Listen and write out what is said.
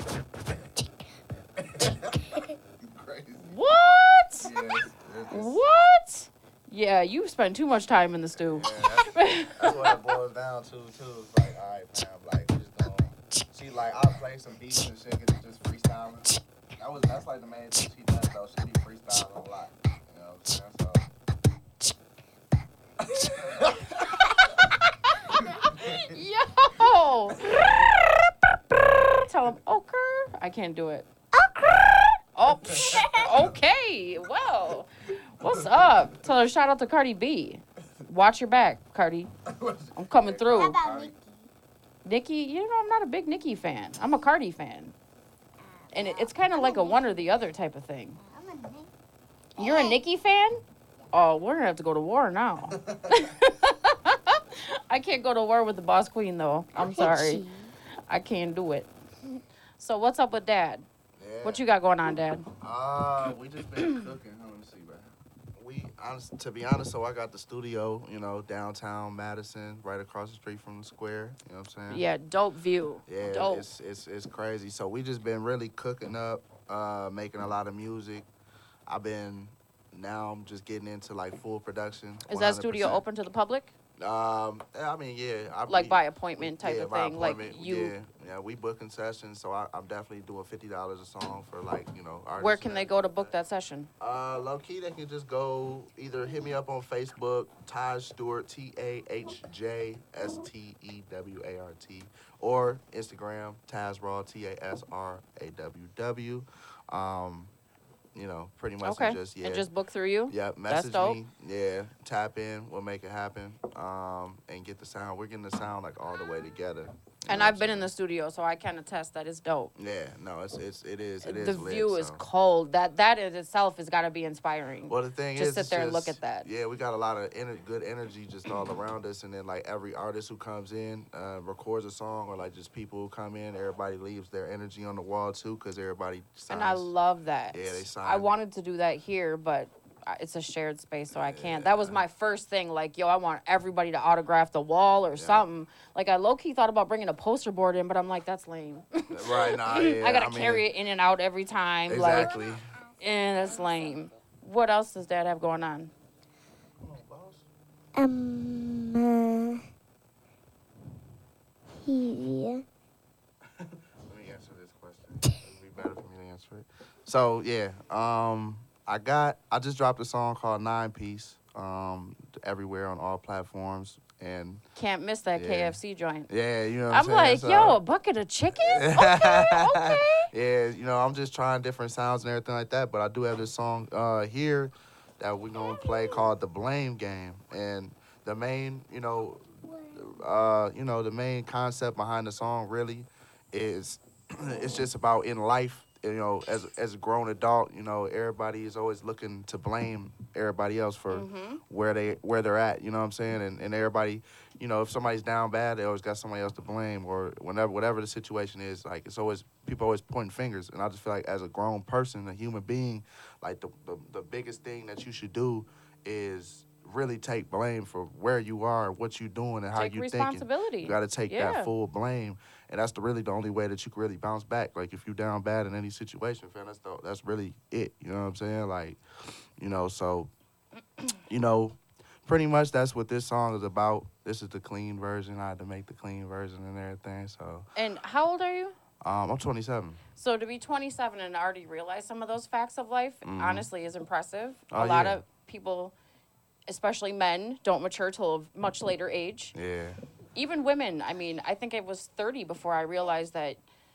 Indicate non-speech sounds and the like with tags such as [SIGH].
You crazy. What? Yes, yes, yes. What? Yeah, you spend too much time in the stew. Yeah, that's, that's what it boils down to too. It's like, all right, fam, like we just going. She like, I'll play some beats and shit, get just freestyling. That was that's like the main thing she does though. She be freestyling a lot. You know what I'm saying? [LAUGHS] Yo! Tell him, okay. I can't do it. Oh, psh, okay. Well, what's up? Tell her shout out to Cardi B. Watch your back, Cardi. So I'm coming How through. about Nikki? Nikki, you know, I'm not a big Nikki fan. I'm a Cardi fan. And it, it's kind of like a one or the other type of thing. I'm a Nikki. You're a Nikki fan? Oh, we're gonna have to go to war now. [LAUGHS] I can't go to war with the boss queen though. I'm sorry. I can't do it. So what's up with dad? yeah. What you got going on, Dad? Uh, we just been cooking. Hold on, let me see, bro. We, honest, to be honest, so I got the studio, you know, downtown Madison, right across the street from the square. You know what I'm saying? Yeah, dope view. Yeah, dope. it's it's it's crazy. So we just been really cooking up, uh, making a lot of music. I've been now I'm just getting into like full production. Is that studio 100%. open to the public? Um, I mean, yeah. I, Like we- by appointment type yeah, of by thing. Like appointment, you Yeah, yeah. We booking sessions, so I, I'm definitely doing fifty dollars a song for like you know. Artists where and can they everything go to like book that. that session? Uh, low key, they can just go either hit me up on Facebook, Taj Stewart, T A H J S T E W A R T, or Instagram, Taz Raw, T A S R A W W. Um, you know, pretty much Okay. and just yeah, And just book through you? yeah, That's message dope. me, yeah, tap in, we'll make it happen, um, and get the sound. We're getting the sound like all the way together. And I've been in the studio, so I can attest that it's dope. yeah, no, it's it's it is it is the lit, view is so. cold. That that in itself has got to be inspiring. Well, the thing Just is, sit it's there and look at that. Yeah, we got a lot of ener- good energy just all around us, and then like every artist who comes in, uh, records a song, or like just people who come in, everybody leaves their energy on the wall too, because everybody. Signs. And I love that. Yeah, they I sign. wanted to do that here, but I- it's a shared space, so I can't. That was my first thing. Like, yo, I want everybody to autograph the wall or something. Like, I low key thought about bringing a poster board in, but I'm like, that's lame. right now. [LAUGHS] Yeah, I gotta mean, carry it in and out every time. Exactly. Like, and that's lame. What else does Dad have going on? Um. Uh, he. Let me answer this [LAUGHS] question. It'd be better for me to answer it. So yeah, um, I got I just dropped a song called Nine Piece, um, everywhere on all platforms, and Can't miss that Yeah. KFC joint. yeah, you know. What I'm saying? like, So- yo, a bucket of chicken? Okay, okay. [LAUGHS] Yeah, you know, I'm just trying different sounds and everything like that. But I do have this song uh, here that we're gonna play called "The Blame Game," and the main, you know, uh, [CLEARS THROAT] you know, the main concept behind the song really is it's just about in life you know, as as a grown adult, you know, everybody is always looking to blame everybody else for where they where they're at. You know what I'm saying? And and everybody, you know, if somebody's down bad, they always got somebody else to blame. Or whenever whatever the situation is, like it's always people always pointing fingers. And I just feel like as a grown person, a human being, like the the, the biggest thing that you should do is really take blame for where you are, what you're doing, and how Take you responsibility. thinking. You got to take Yeah. that full blame, and that's the really the only way that you can really bounce back. Like if you down bad in any situation, fam, that's the, that's really it. You know what I'm saying? Like, you know, so, [CLEARS THROAT] you know, pretty much that's what this song is about. This is the clean version. I had to make the clean version and everything. So, [LAUGHS] And how old are you? um, I'm 27. So to be 27 and already realize some of those facts of life, honestly, is impressive. Mm-hmm. a Oh, lot yeah. of people, especially men, don't mature till a much later age. Mm-hmm. Yeah, Even women. I mean, I think it was 30 before I realized that